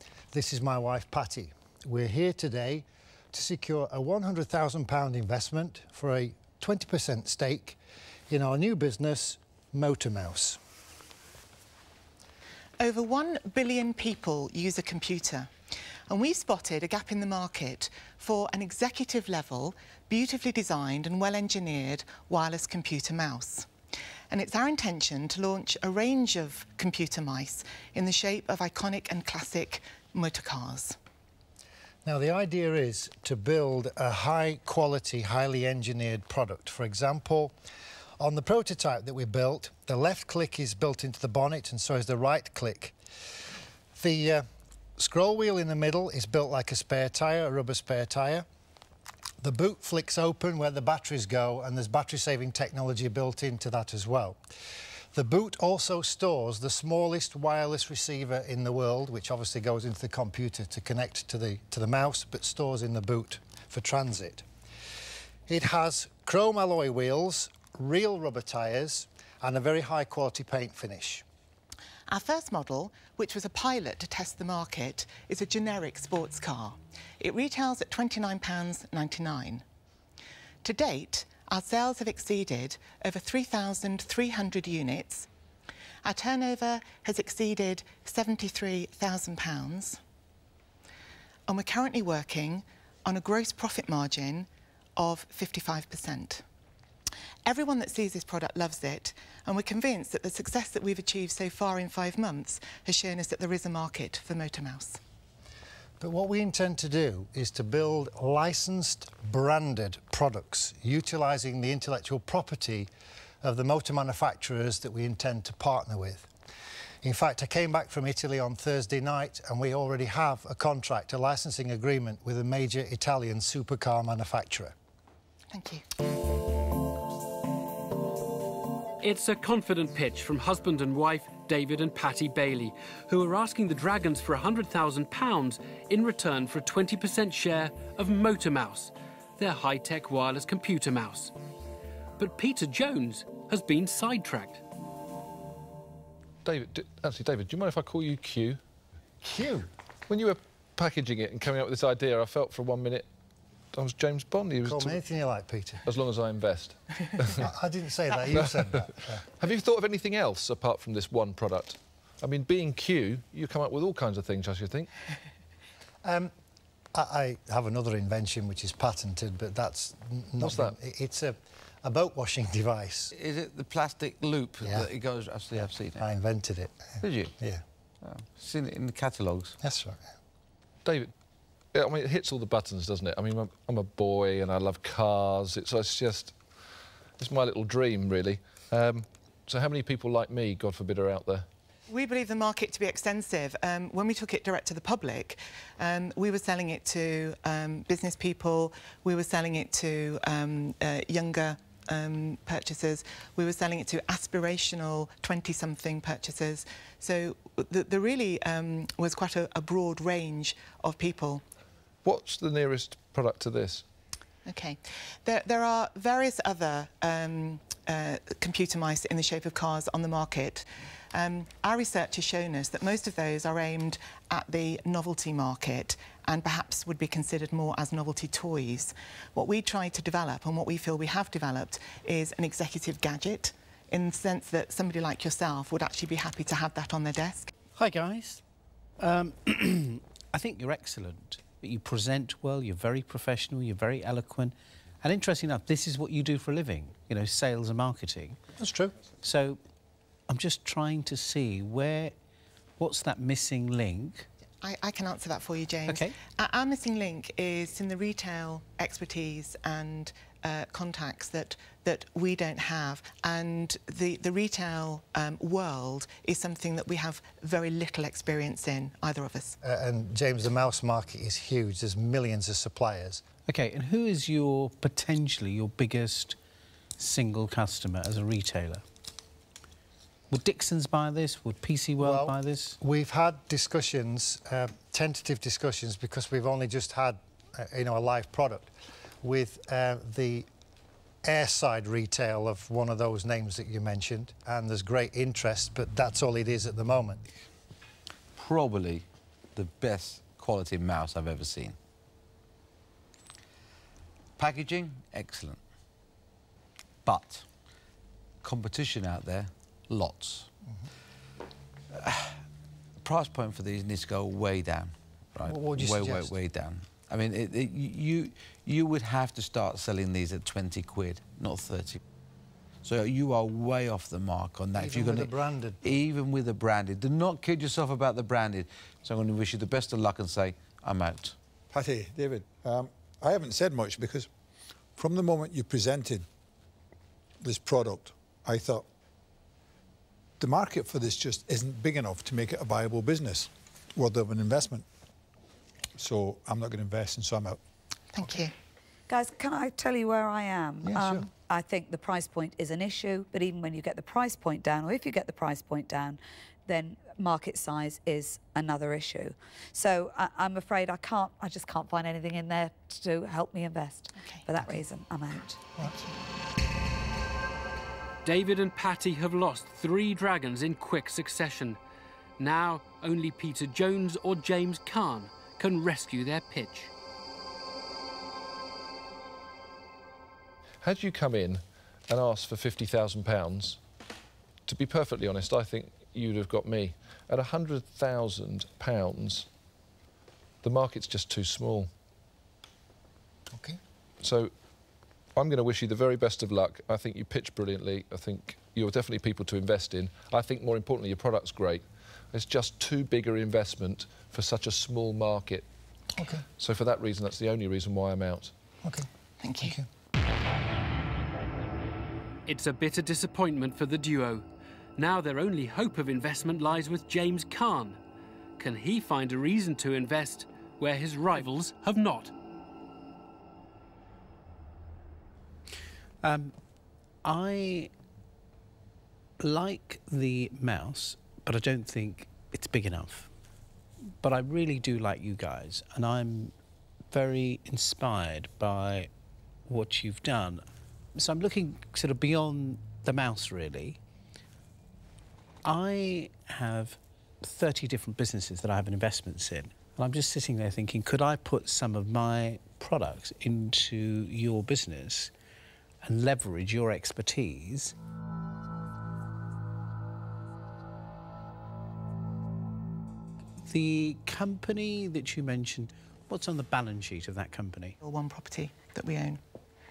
This is my wife, Patty. We're here today to secure a £100,000 investment for a 20% stake in our new business, Motormouse. Over 1 billion people use a computer. And we spotted a gap in the market for an executive level, beautifully designed and well engineered wireless computer mouse and it's our intention to launch a range of computer mice in the shape of iconic and classic motor cars. Now, the idea is to build a high-quality, highly engineered product. For example, on the prototype that we built, the left click is built into the bonnet and so is the right click. The uh, scroll wheel in the middle is built like a spare tyre, a rubber spare tyre. The boot flicks open where the batteries go and there's battery saving technology built into that as well. The boot also stores the smallest wireless receiver in the world, which obviously goes into the computer to connect to the, to the mouse, but stores in the boot for transit. It has chrome alloy wheels, real rubber tyres and a very high quality paint finish. Our first model, which was a pilot to test the market, is a generic sports car. It retails at £29.99. To date, our sales have exceeded over 3,300 units. Our turnover has exceeded £73,000. And we're currently working on a gross profit margin of 55%. Everyone that sees this product loves it, and we're convinced that the success that we've achieved so far in five months has shown us that there is a market for Motormouse. But what we intend to do is to build licensed, branded products, utilising the intellectual property of the motor manufacturers that we intend to partner with. In fact, I came back from Italy on Thursday night and we already have a contract, a licensing agreement with a major Italian supercar manufacturer. Thank you. It's a confident pitch from husband and wife David and Patty Bailey, who are asking the Dragons for £100,000 in return for a 20% share of Motormouse, their high-tech wireless computer mouse. But Peter Jones has been sidetracked. David, actually, David, do you mind if I call you Q? Q? When you were packaging it and coming up with this idea, I felt for one minute I was James Bond. He was Call me anything you like, Peter. As long as I invest. I, I, didn't say that. You said that. Yeah. Have you thought of anything else apart from this one product? I mean, being Q, you come up with all kinds of things, I should think. Um, I, I, have another invention which is patented, but that's not. What's that? It's a, a boat washing device. Is it the plastic loop yeah. that it goes? Actually, I've seen it. I invented it. Did you? Yeah. Oh, seen it in the catalogues. That's right. David, I mean, it hits all the buttons, doesn't it? I mean, I'm, I'm a boy and I love cars. It's, it's just, it's my little dream, really. Um, so how many people like me, God forbid, are out there? We believe the market to be extensive. Um, when we took it direct to the public, um, we were selling it to um, business people, we were selling it to um, uh, younger um, purchasers, we were selling it to aspirational 20-something purchasers. So there really um, was quite a, a broad range of people. What's the nearest product to this? OK. There, there are various other um, uh, computer mice in the shape of cars on the market. Um, our research has shown us that most of those are aimed at the novelty market and perhaps would be considered more as novelty toys. What we try to develop and what we feel we have developed is an executive gadget in the sense that somebody like yourself would actually be happy to have that on their desk. Hi, guys. Um, I think you're excellent you present well, you're very professional, you're very eloquent. And interesting enough, this is what you do for a living, you know, sales and marketing. That's true. So I'm just trying to see where, what's that missing link? I, I can answer that for you, James. Okay. Our, our missing link is in the retail expertise and uh, contacts that that we don't have, and the the retail um, world is something that we have very little experience in, either of us. Uh, and James, the mouse market is huge. There's millions of suppliers. Okay, and who is your potentially your biggest single customer as a retailer? Would Dixon's buy this? Would PC World well, buy this? We've had discussions, uh, tentative discussions, because we've only just had, uh, you know, a live product with uh, the airside retail of one of those names that you mentioned, and there's great interest, but that's all it is at the moment. Probably the best quality mouse I've ever seen. Packaging, excellent. But competition out there, lots. Mm-hmm. price point for these needs to go way down, right? What would you way, suggest? way, way down. I mean, it, it, you you would have to start selling these at 20 quid, not 30. So you are way off the mark on that. Even if you're with gonna, a branded. Even with a branded. Do not kid yourself about the branded. So I'm going to wish you the best of luck and say, I'm out. Patty, David, um, I haven't said much because from the moment you presented this product, I thought the market for this just isn't big enough to make it a viable business worthy of an investment. So I'm not going to invest, and so I'm out. Thank you. Guys, can I tell you where I am? Um, sure. I think the price point is an issue, but even when you get the price point down, or if you get the price point down, then market size is another issue. So I, I'm afraid I can't, I just can't find anything in there to help me invest. Okay. For that reason, I'm out. David and Patty have lost three dragons in quick succession. Now, only Peter Jones or James Caan can rescue their pitch. Had you come in and asked for £50,000, to be perfectly honest, I think you'd have got me. At £100,000, the market's just too small. Okay. So I'm going to wish you the very best of luck. I think you pitch brilliantly. I think you're definitely people to invest in. I think more importantly, your product's great. It's just too big an investment for such a small market. Okay. So for that reason, that's the only reason why I'm out. Okay. Thank you. Thank you. It's a bitter disappointment for the duo. Now their only hope of investment lies with James Caan. Can he find a reason to invest where his rivals have not? Um, I like the mouse, but I don't think it's big enough. But I really do like you guys, and I'm very inspired by what you've done. So I'm looking sort of beyond the mouse, really. I have 30 different businesses that I have investments in. And I'm just sitting there thinking, could I put some of my products into your business and leverage your expertise? The company that you mentioned, what's on the balance sheet of that company? Or one property that we own,